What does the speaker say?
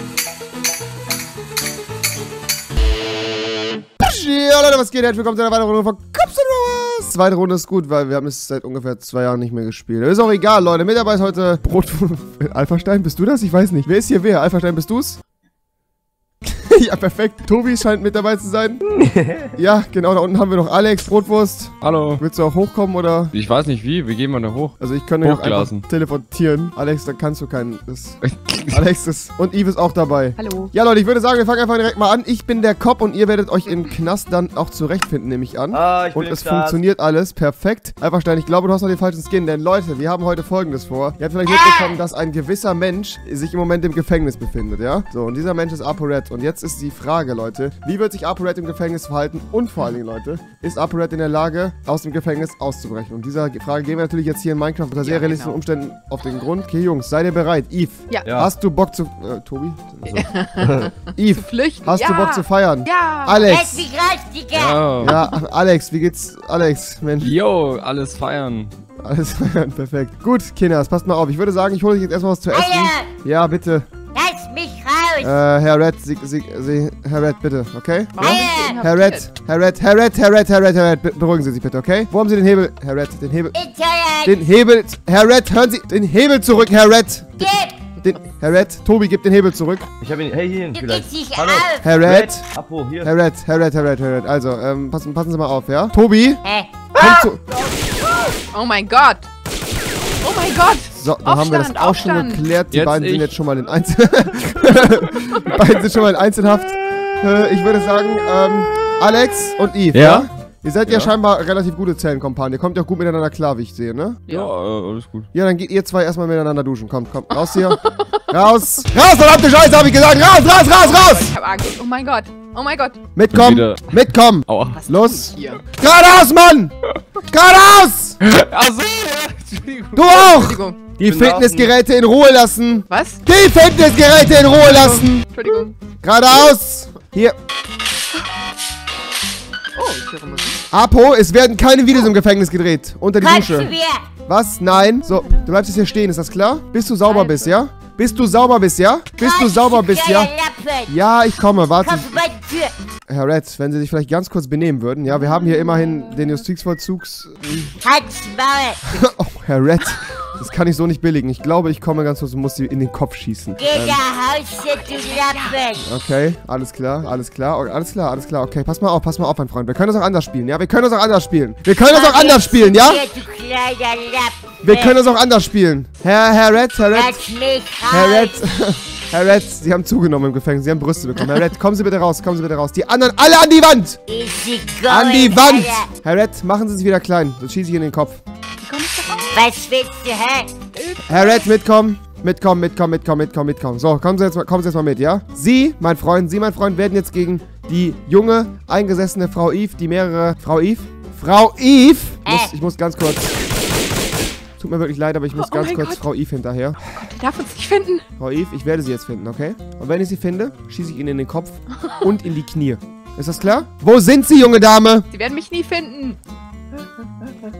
Ja, Leute, was geht? Herzlich willkommen zu einer weiteren Runde von Cops and Rollers. Zweite Runde ist gut, weil wir haben es seit ungefähr zwei Jahren nicht mehr gespielt. Ist auch egal, Leute. Mit dabei ist heute Brot... Alphastein, bist du das? Ich weiß nicht. Wer ist hier wer? Alphastein, bist du's? ja, perfekt. Tobi scheint mit dabei zu sein. ja, genau, da unten haben wir noch Alex, Brotwurst. Hallo. Willst du auch hochkommen oder? Ich weiß nicht wie, wie gehen wir da hoch? Also ich könnte auch einfach teleportieren. Alex, da kannst du keinen... Das Alex ist... Und Eve ist auch dabei. Hallo. Ja, Leute, ich würde sagen, wir fangen einfach direkt mal an. Ich bin der Cop und ihr werdet euch im Knast dann auch zurechtfinden, nehme ich an. Ah, ich bin Und im es Knast. funktioniert alles perfekt. Alphastein, ich glaube, du hast noch den falschen Skin, denn Leute, wir haben heute folgendes vor. Ihr habt vielleicht mitbekommen, dass ein gewisser Mensch sich im Moment im Gefängnis befindet, ja? So, und dieser Mensch ist ApoRed. Und jetzt ist die Frage, Leute, wie wird sich ApoRed im Gefängnis verhalten? Und vor allen Dingen, Leute, ist ApoRed in der Lage, aus dem Gefängnis auszubrechen? Und dieser Frage gehen wir natürlich jetzt hier in Minecraft unter sehr Ja, realistischen genau. Umständen auf den Grund. Okay, Jungs, seid ihr bereit? Eve, Ja. Ja. hast du Bock zu... Äh, Tobi? Also. Eve, Flüchten. hast ja. du Bock zu feiern? Ja. Alex! Digga! Ja. Ja, Alex, wie geht's? Alex, Mensch. Yo, alles feiern. Alles perfekt. Gut, Kinders, passt mal auf. Ich würde sagen, ich hole euch jetzt erstmal was zu essen. Alter, Ja, bitte. Äh, Herr Red, Sie, Sie, Sie, Herr Red, bitte, okay? Warum Ja. Herr Red? Herr Red, Herr Red, Herr Red, Herr Red, Herr Red, be- beruhigen Sie sich bitte, okay? Wo haben Sie den Hebel? Herr Red, den Hebel, den Hebel, Herr Red, hören Sie, den Hebel zurück, Herr Red. Gib! Den, Herr Red, Tobi, gib den Hebel zurück. Ich hab ihn. Hey, Du vielleicht. Hallo. auf! Herr Red, Apo, hier. Herr Red, Herr Red, Herr Red, Herr Red. Also, ähm, passen, passen Sie mal auf, ja? Tobi, Hä? komm zu... Oh mein Gott. Oh mein Gott. So, dann haben wir das Aufstand, auch schon Aufstand. geklärt. Die Jetzt beiden sind ich. jetzt schon mal in Einzel... Die beiden sind schon mal in Einzelhaft. Äh, ich würde sagen, ähm, Alex und Eve, ja? Ja? Ihr seid ja. Ja. scheinbar relativ gute Zellenkompanen. Ihr kommt ja auch gut miteinander klar, wie ich sehe, ne? Ja, äh, alles gut. Ja, dann geht ihr zwei erstmal miteinander duschen. Kommt, kommt, raus hier. raus! Raus, verdammte Scheiße, hab ich gesagt! Raus, raus, raus, raus! Ich hab Angst. Oh mein Gott. Oh mein Gott. Mitkommen! Mitkommen! Aua. Was Los! Geradeaus, Mann! Geradeaus! Achso, ja, Entschuldigung. Du auch! Entschuldigung. Die Fitnessgeräte in Ruhe lassen! Was? Die Fitnessgeräte in Ruhe lassen! Entschuldigung. Geradeaus! Hier, Oh, ich höre Musik. Apo, es werden keine Videos im Gefängnis gedreht. Unter die Dusche. Was? Nein. So, du bleibst jetzt hier stehen, ist das klar? Bis du sauber Nein. bist, ja? Bis du sauber bist, ja? Bis du sauber bist, ja? Ja, ich komme, warte. Herr Red, wenn Sie sich vielleicht ganz kurz benehmen würden, ja? Wir haben hier immerhin den Justizvollzugs... Halt's Maul! Herr Red, das kann ich so nicht billigen. Ich glaube, ich komme ganz kurz und muss Sie in den Kopf schießen. Du Lappen! Okay, alles klar, alles klar, oh, alles klar, alles klar. Okay, pass mal auf, pass mal auf, mein Freund. Wir können das auch anders spielen, ja? Wir können das auch anders spielen. Wir können das auch anders spielen, ja? Wir können das auch anders spielen. Herr, Herr Red, Herr Red, Herr Red! Herr Red, Sie haben zugenommen im Gefängnis, Sie haben Brüste bekommen. Herr Red, kommen Sie bitte raus, kommen Sie bitte raus. Die anderen alle an die Wand! An die Wand! Herr Red, machen Sie sich wieder klein, sonst schieße ich in den Kopf. Was willst du, hä? Herr Red, mitkommen. Mitkommen, mitkommen, mitkommen, mitkommen, mitkommen. So, kommen Sie jetzt mal, kommen Sie jetzt mal mit, ja? Sie, mein Freund, Sie, mein Freund, werden jetzt gegen die junge, eingesessene Frau Eve, die mehrere... Frau Eve? Frau Eve! Muss, Äh. ich muss ganz kurz... Tut mir wirklich leid, aber ich muss Oh ganz mein kurz Gott. Frau Eve hinterher. Der darf uns nicht finden. Frau Eve, ich werde sie jetzt finden, okay? Und wenn ich sie finde, schieße ich Ihnen in den Kopf und in die Knie. Ist das klar? Wo sind Sie, junge Dame? Sie werden mich nie finden.